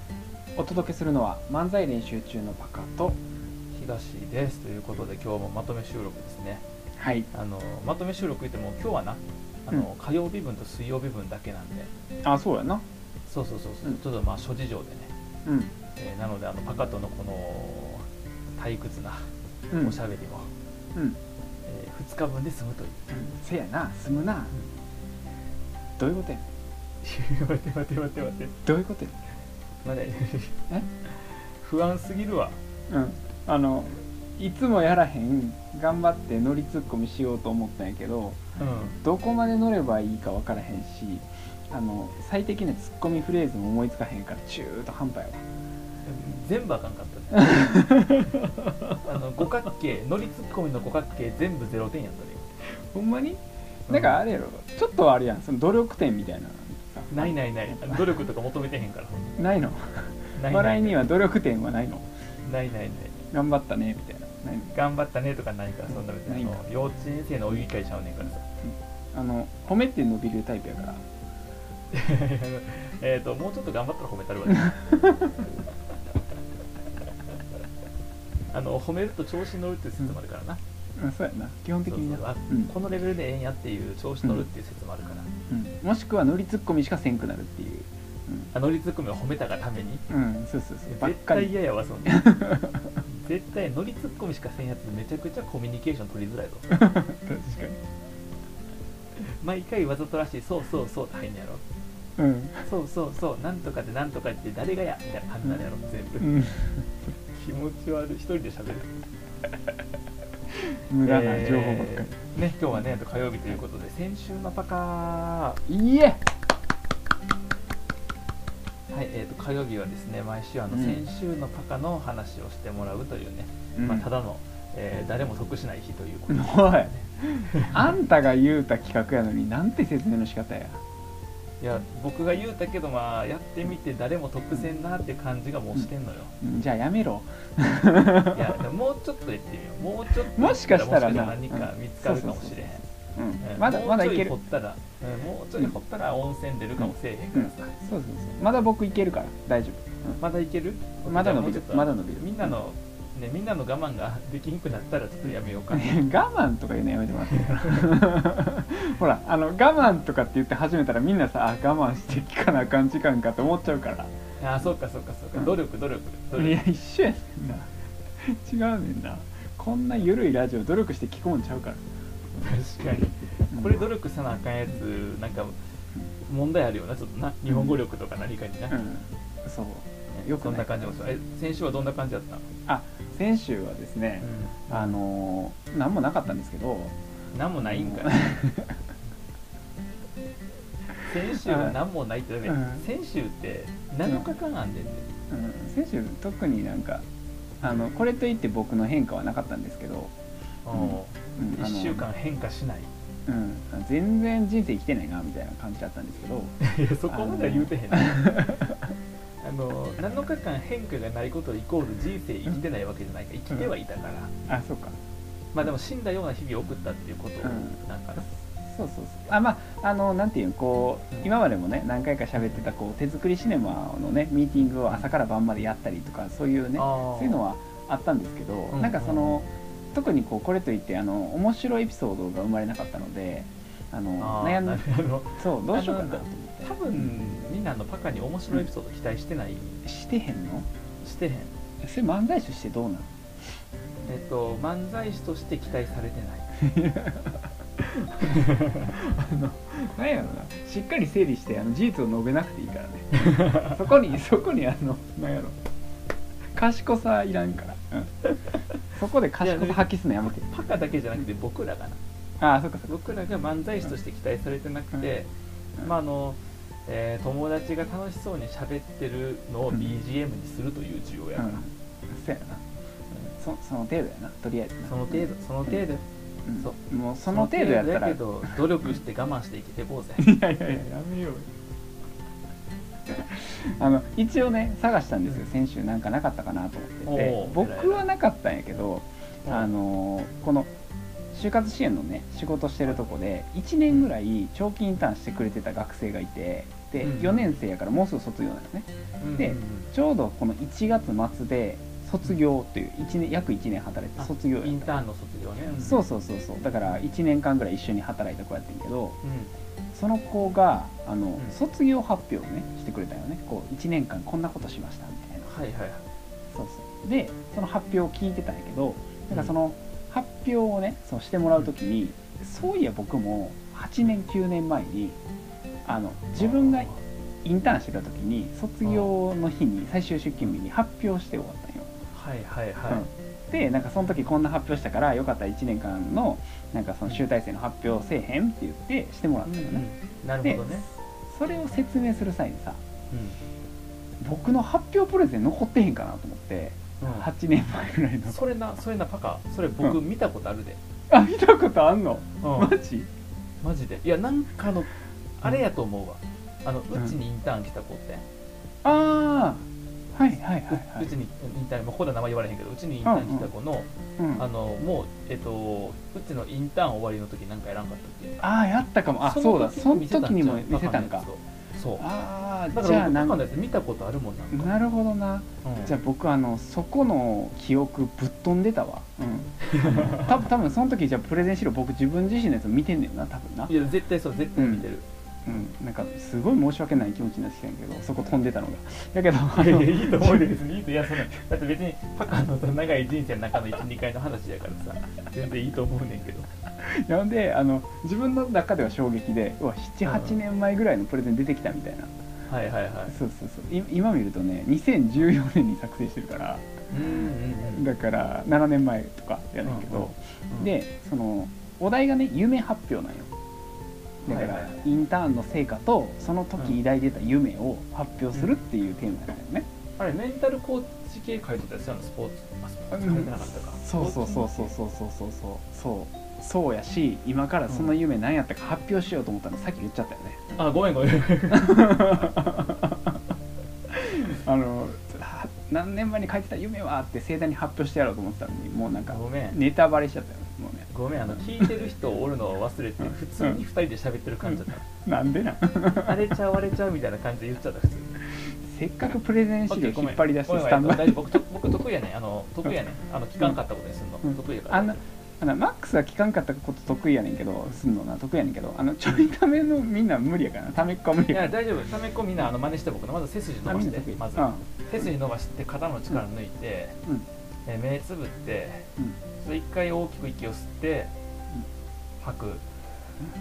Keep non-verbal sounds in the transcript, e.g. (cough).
お届けするのは漫才練習中のパカと東ですということで今日もまとめ収録ですねはいあのまとめ収録言っても今日はなあの、火曜日分と水曜日分だけなんであそうやなそうそうそうそう、うんちょっとまあ諸事情でね、うんえーなのであのパカとのこの退屈なうんおしゃべりも、うん、うん、え2日分で済む (laughs) というせやな済むなどういうことや待って待って待って待ってどういうことや (laughs) 待ってえ不安すぎるわうんあのいつもやらへん頑張って乗りツッコミしようと思ったんやけどうんどこまで乗ればいいか分からへんしあの最適なツッコミフレーズも思いつかへんから中途半端やわ全部あかんかったね (laughs) あの五角形乗りツッコミの五角形全部0点やったでほんまになんかあれやろちょっとはあるやんその努力点みたいなのさないないない努力とか求めてへんからないのないな笑いいにないは努力点はないのないない頑張ったねみたいなないの頑張ったねとかないからそんな別にあないの幼稚園生のお湯会ちゃうねんからさ (laughs) あの褒めて伸びるタイプやからえっともうちょっと頑張ったら褒めたる (laughs) わねあの褒めると調子に乗るっていう説もあるからな、うんそうやな基本的になそうそうあうんこのレベルでええんやっていう調子乗るっていう説もあるから、うんもしくは乗りツッコミしかせんくなるっていうあ乗りツッコミを褒めたがためにうん、うん、そうそうそうばっ絶か対り嫌やわそんな (laughs) 絶対乗りツッコミしかせんやつめちゃくちゃコミュニケーション取りづらいぞ確か毎回わざとらしい「そうそうそう」って入んのやろにうん「そうそうそうなんとかでなんとかって誰がや」みたいな感じになるやろ全部、うん気持ち悪い一人で喋る無駄な情報ばっかり、えーね今日はね火曜日ということで先週のパカーいいえはいえー、と火曜日はですね毎週あのうん先週のパカの話をしてもらうというね、まあ、ただの、えー誰も得しない日ということうんでおいあんたが言うた企画やのになんて説明の仕方やいや僕が言うたけどまあやってみて誰も得せんなって感じがもうしてん (laughs) のよ、うんじゃあやめろいやでももうちょっと言ってみようもうちょっともしかしたらもしな何か見つかるかもしれへんうんうんまだまだいけるもうちょい掘ったら、うんもうちょい掘ったら温泉出るかもせえへんからさ、そうそうそうまだ僕いけるから大丈まだいけるまだ伸びるじゃあもうちょっとまだ伸びるみんなの、ね、みんなの我慢ができにくなったらちょっとやめようか夫 (laughs) 我慢とか言うのやめてもらっていいかな (laughs) ほらあの我慢とかって言って始めたらみんなさあ我慢していかなあかん時間かと思っちゃうからああそうかそうかそうか努力努力努力いや一緒やねんな違うねんなこんな緩いラジオ努力して聞くもんちゃうから確かにこれ努力せなあかんやつなんか問題あるよなちょっとな日本語力とか何かにな、うんそうよくそなんいな感じもしえ先週はどんな感じだったの、あ先週はですね、あのー何もなかったんですけど何もないん (laughs) かい先週は何もないってダメ、うん先週って7日間あんでんで、うん先週特になんかあのこれといって僕の変化はなかったんですけど、うんおうんーあの1週間変化しないうん、全然人生生きてないなみたいな感じだったんですけどいやそこまでは言うてへんなあの7日間変化がないことイコール人生生きてないわけじゃないから生きてはいたから、あそうかまあでも死んだような日々を送ったっていうことをうんなんかな、そうそうそうあまああのなんていうのこう今までもね何回か喋ってたこう手作りシネマのねミーティングを朝から晩までやったりとかそういうねあーそういうのはあったんですけど、うんなんかその特にこうこれといってあの面白いエピソードが生まれなかったのであのあー悩んなでるほどそうどうしようかなと思多分みんなあのパカに面白いエピソード期待してないってしてへんのしてへんそれ漫才師としてどうなんえっと漫才師として期待されてないなんやろなしっかり整理してあの事実を述べなくていいからね (laughs) そこにそこにあのなんやろ賢さいらんから、うん、そこで賢さ発揮するのやめてパカだけじゃなくて僕らがなああそっかそっか僕らが漫才師として期待されてなくて、うんまああのえー友達が楽しそうに喋ってるのをうん BGM にするという需要やうかんら、そうやなそその程度やなとりあえずなその程度その程度、うんそもうその程度やったらけど努力して我慢して生きていこうぜ (laughs) いやいやいややめようよあの一応ね探したんですようん先週なんかなかったかなと思おってーて偉い僕偉いはなかったんやけど、うんあのーこの就活支援のね仕事してるとこで1年ぐらい長期インターンしてくれてた学生がいて、てうん4年生やからもうすぐ卒業なのねでうんうんちょうどこの1月末で卒業という1年約1年働いてあ卒業やインったターンの卒業ね、んそうそうそうそうだから1年間ぐらい一緒に働いた子やってんけどうん、その子があの、ん卒業発表をねしてくれたよねこう1年間こんなことしましたみたいなはいはいはいそうそうでその発表を聞いてたんやけどなんかその発表をねそうしてもらう時に、そういや僕も8年9年前にあの自分がインターンしてた時に卒業の日に最終出勤日に発表して終わったんよはいはいはい、うんでなんかその時こんな発表したからよかったら1年間のなんかその集大成の発表せえへんって言ってしてもらったのね、なるほどね、それを説明する際にさう僕の発表プレゼン残ってへんかなと思ってんうん8年前ぐらいのそれなそれなパカそれ僕見たことあるで、あ見たことあんのうんマジマジでいやなんかのあれやと思うわあのうちにインターン来た子って、ああはいはいうはいはういちにインターンもうここでは名前言われへんけどうちにインターン来た子の、うんあのもうえっとうちのインターン終わりの時なんかやらんかったっけああやったかもあそうだその時にも見せたんかそうああだかじゃらあ僕なパんカのかやつ見たことあるもんなんかなるほどなうんじゃあ僕あのそこの記憶ぶっ飛んでたわ (laughs)、うんた多分その時じゃあプレゼン資料僕自分自身のやつ見てんねんな多分ないや絶対そう絶対見てる、うん、なんかすごい申し訳ない気持ちになってきたんやけどそこ飛んでたのがだけどあいや (laughs) のいやいいと思うで (laughs) 別にいいといやそんなだって別にパカの長い人生の中の12回の話やからさ全然いいと思うねんけどなんであの自分の中では衝撃でうわ78年前ぐらいのプレゼン出てきたみたいな、はいはいはいそうそうそうい今見るとね2014年に作成してるからうんうんだから7年前とかやねんけど、うんでそのお題がね夢発表なんよだから、はいはいはいインターンの成果とその時抱いてた夢を発表するっていうテーマなんだよね、あれメンタルコーチ系書いてたやつやのスポーツあスポーツ書いてなかったかそうそうそうそうそうそうそうそうそうそうやし今からその夢何やったか発表しようと思ったのさっき言っちゃったよねあごめんごめんあのは何年前に書いてた夢はって盛大に発表してやろうと思ってたのにもうなんかごめんネタバレしちゃったよねもうねごめんあの聞いてる人をおるのを忘れて普通に2人で喋ってる感じだっなんでなんたあれちゃうあれちゃうみたいな感じで言っちゃった普通にせっかくプレゼン資料 OK ご引めんっ張り出しごてめんスごめタんンバ大イ丈夫僕と僕得意やねんあの得意やねんあの聞かんかったことにすんの、うん得意やからあのあのマックスは聞かんかったこと得意やねんけどすんのな得意やねんけどあのちょいためのみんな無理やからなためっこは無い理ややか大丈夫ためっこみんなあの真似して僕のまず背筋ら伸あばみしんな得て意まずうん背筋伸ばして肩の力抜いて、うんえ目つぶってうんそれ一回大きく息を吸って吐く、も